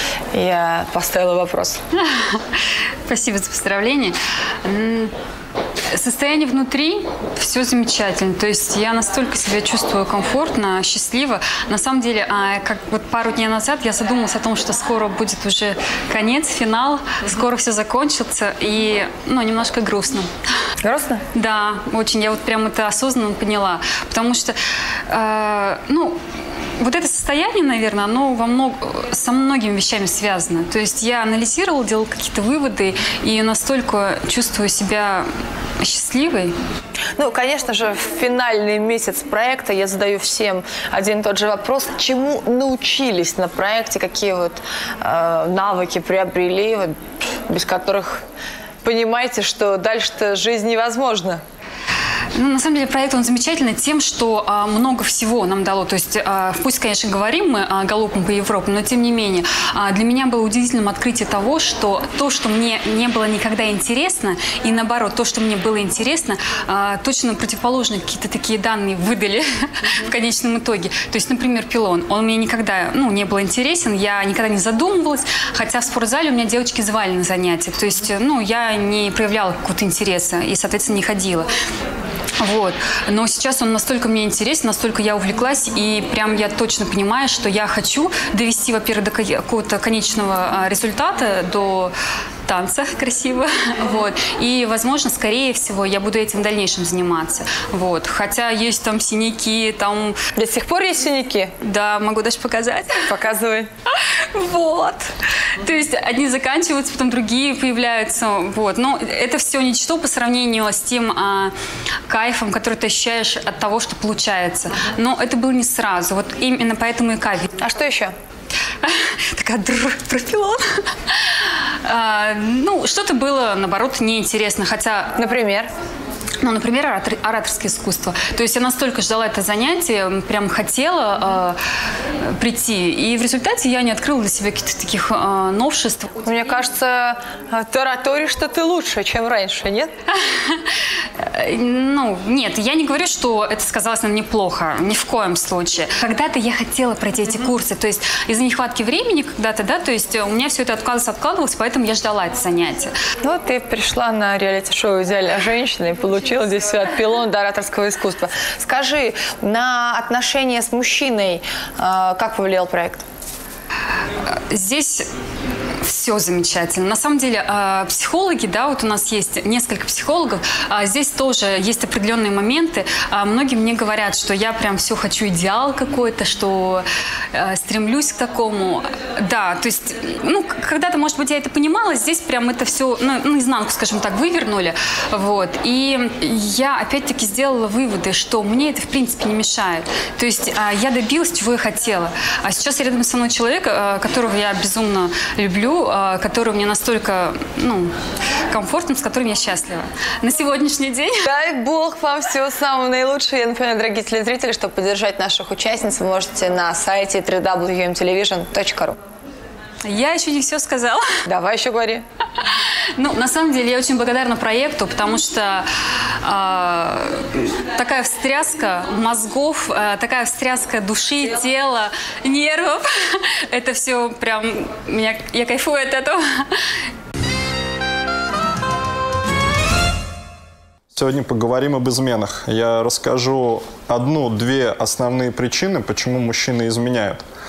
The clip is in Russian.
я поставила вопрос. Спасибо за поздравление. Состояние внутри все замечательно. То есть я настолько себя чувствую комфортно, счастливо. На самом деле, а, как вот пару дней назад я задумалась о том, что скоро будет уже конец, финал, скоро все закончится, и ну, немножко грустно. Грустно? Да, очень. Я вот прям это осознанно поняла. Потому что, э, ну, вот это состояние, наверное, оно во мног... со многими вещами связано. То есть я анализировала, делала какие-то выводы и настолько чувствую себя счастливой. Ну, конечно же, в финальный месяц проекта я задаю всем один и тот же вопрос. Чему научились на проекте, какие вот э, навыки приобрели, вот, без которых понимаете, что дальше-то жизнь невозможна? Ну, на самом деле проект он замечательный тем, что а, много всего нам дало. То есть, а, пусть, конечно, говорим мы а, галопом по Европе, но тем не менее, а, для меня было удивительным открытие того, что то, что мне не было никогда интересно, и наоборот, то, что мне было интересно, а, точно противоположные какие-то такие данные выдали в конечном итоге. То есть, например, пилон. Он мне никогда ну, не был интересен, я никогда не задумывалась, хотя в спортзале у меня девочки звали на занятия. То есть, ну, я не проявляла какого-то интереса и, соответственно, не ходила. Вот. Но сейчас он настолько мне интересен, настолько я увлеклась, и прям я точно понимаю, что я хочу довести, во-первых, до какого-то конечного а, результата, до танца красиво, вот, и, возможно, скорее всего, я буду этим в дальнейшем заниматься, вот, хотя есть там синяки, там... До сих пор есть синяки? Да, могу даже показать. Показывай. Вот. То есть одни заканчиваются, потом другие появляются, вот, но это все ничто по сравнению с тем а, кайфом, который ты ощущаешь от того, что получается, но это было не сразу, вот именно поэтому и кайф. А что еще? Такая пропилон. А, ну, что-то было, наоборот, неинтересно, хотя... Например? Ну, например, оратор, ораторское искусство. То есть я настолько ждала это занятие, прям хотела э, прийти. И в результате я не открыла для себя каких-то таких э, новшеств. Мне кажется, тараторишь что ты лучше, чем раньше, нет? Ну, нет, я не говорю, что это сказалось на мне плохо, ни в коем случае. Когда-то я хотела пройти эти курсы, то есть из-за нехватки времени когда-то, да, то есть у меня все это откладывалось, откладывалось, поэтому я ждала это занятие. Ну, ты пришла на реалити-шоу «Идеальная женщина» и получила здесь все от пилон до ораторского искусства. Скажи, на отношения с мужчиной э, как повлиял проект? Здесь все замечательно. На самом деле, а, психологи, да, вот у нас есть несколько психологов, а, здесь тоже есть определенные моменты. А, многие мне говорят, что я прям все хочу идеал какой-то, что стремлюсь к такому. Да, то есть, ну, когда-то, может быть, я это понимала, здесь прям это все, ну, наизнанку, скажем так, вывернули. Вот. И я, опять-таки, сделала выводы, что мне это, в принципе, не мешает. То есть, я добилась, чего я хотела. А сейчас рядом со мной человек, которого я безумно люблю, который мне настолько ну, комфортным, с которым я счастлива. На сегодняшний день... Дай бог вам всего самого наилучшего. Я напоминаю, дорогие телезрители, чтобы поддержать наших участниц, вы можете на сайте www.television.ru. Я еще не все сказала. Давай еще говори. Ну, на самом деле, я очень благодарна проекту, потому что э, такая встряска мозгов, э, такая встряска души, Тело. тела, нервов, это все прям, меня, я кайфую от этого. Сегодня поговорим об изменах. Я расскажу одну-две основные причины, почему мужчины изменяют.